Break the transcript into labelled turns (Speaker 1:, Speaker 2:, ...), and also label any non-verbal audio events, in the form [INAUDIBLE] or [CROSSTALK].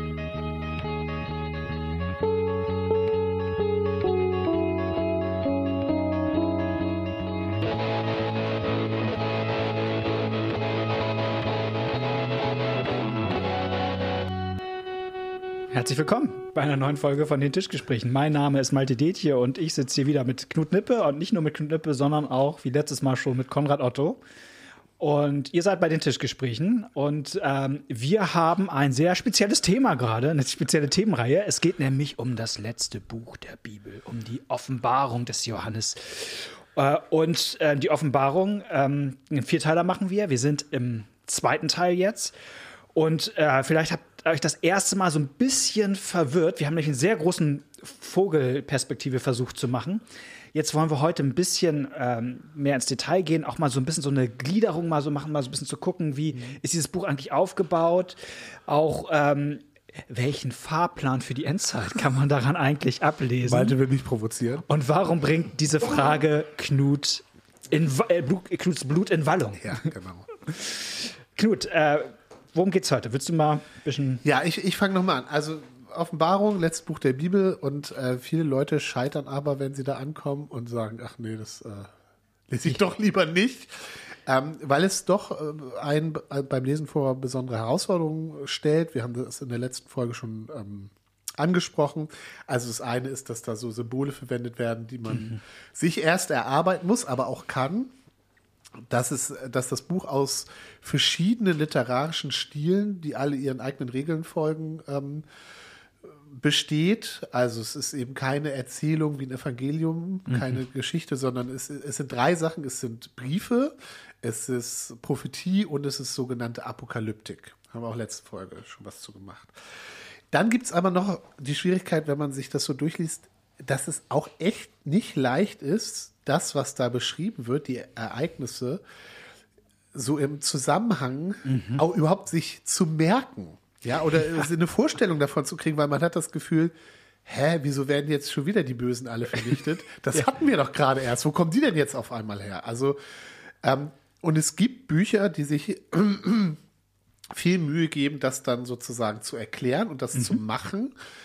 Speaker 1: Herzlich willkommen bei einer neuen Folge von den Tischgesprächen. Mein Name ist Malte Detje und ich sitze hier wieder mit Knut Nippe und nicht nur mit Knut Nippe, sondern auch wie letztes Mal schon mit Konrad Otto. Und ihr seid bei den Tischgesprächen und ähm, wir haben ein sehr spezielles Thema gerade, eine spezielle Themenreihe. Es geht nämlich um das letzte Buch der Bibel, um die Offenbarung des Johannes. Äh, und äh, die Offenbarung, ähm, einen Vierteiler machen wir. Wir sind im zweiten Teil jetzt. Und äh, vielleicht habt euch das erste Mal so ein bisschen verwirrt. Wir haben nämlich einen sehr großen Vogelperspektive versucht zu machen. Jetzt wollen wir heute ein bisschen ähm, mehr ins Detail gehen, auch mal so ein bisschen so eine Gliederung mal so machen, mal so ein bisschen zu gucken, wie mhm. ist dieses Buch eigentlich aufgebaut, auch ähm, welchen Fahrplan für die Endzeit kann man daran eigentlich ablesen?
Speaker 2: Malte will nicht provozieren.
Speaker 1: Und warum bringt diese Frage Knut in, äh, Blut, Knuts Blut in Wallung?
Speaker 2: Ja, genau.
Speaker 1: Knut, äh, worum geht's heute? Willst du mal ein bisschen.
Speaker 2: Ja, ich, ich fange nochmal an. Also Offenbarung, letztes Buch der Bibel und äh, viele Leute scheitern aber, wenn sie da ankommen und sagen, ach nee, das äh, lese ich doch lieber nicht. Ähm, weil es doch äh, ein, äh, beim Lesen vor besondere Herausforderungen stellt. Wir haben das in der letzten Folge schon ähm, angesprochen. Also das eine ist, dass da so Symbole verwendet werden, die man mhm. [LAUGHS] sich erst erarbeiten muss, aber auch kann dass, es, dass das Buch aus verschiedenen literarischen Stilen, die alle ihren eigenen Regeln folgen, ähm, besteht. Also es ist eben keine Erzählung wie ein Evangelium, mhm. keine mhm. Geschichte, sondern es, es sind drei Sachen. Es sind Briefe, es ist Prophetie und es ist sogenannte Apokalyptik. Haben wir auch letzte Folge schon was zu gemacht. Dann gibt es aber noch die Schwierigkeit, wenn man sich das so durchliest, dass es auch echt nicht leicht ist, das, was da beschrieben wird, die Ereignisse, so im Zusammenhang mhm. auch überhaupt sich zu merken. Ja, oder [LAUGHS] ja. eine Vorstellung davon zu kriegen, weil man hat das Gefühl, hä, wieso werden jetzt schon wieder die Bösen alle vernichtet? Das [LAUGHS] ja. hatten wir doch gerade erst. Wo kommen die denn jetzt auf einmal her? Also, ähm, und es gibt Bücher, die sich [CLEARS THROAT] viel Mühe geben, das dann sozusagen zu erklären und das mhm. zu machen.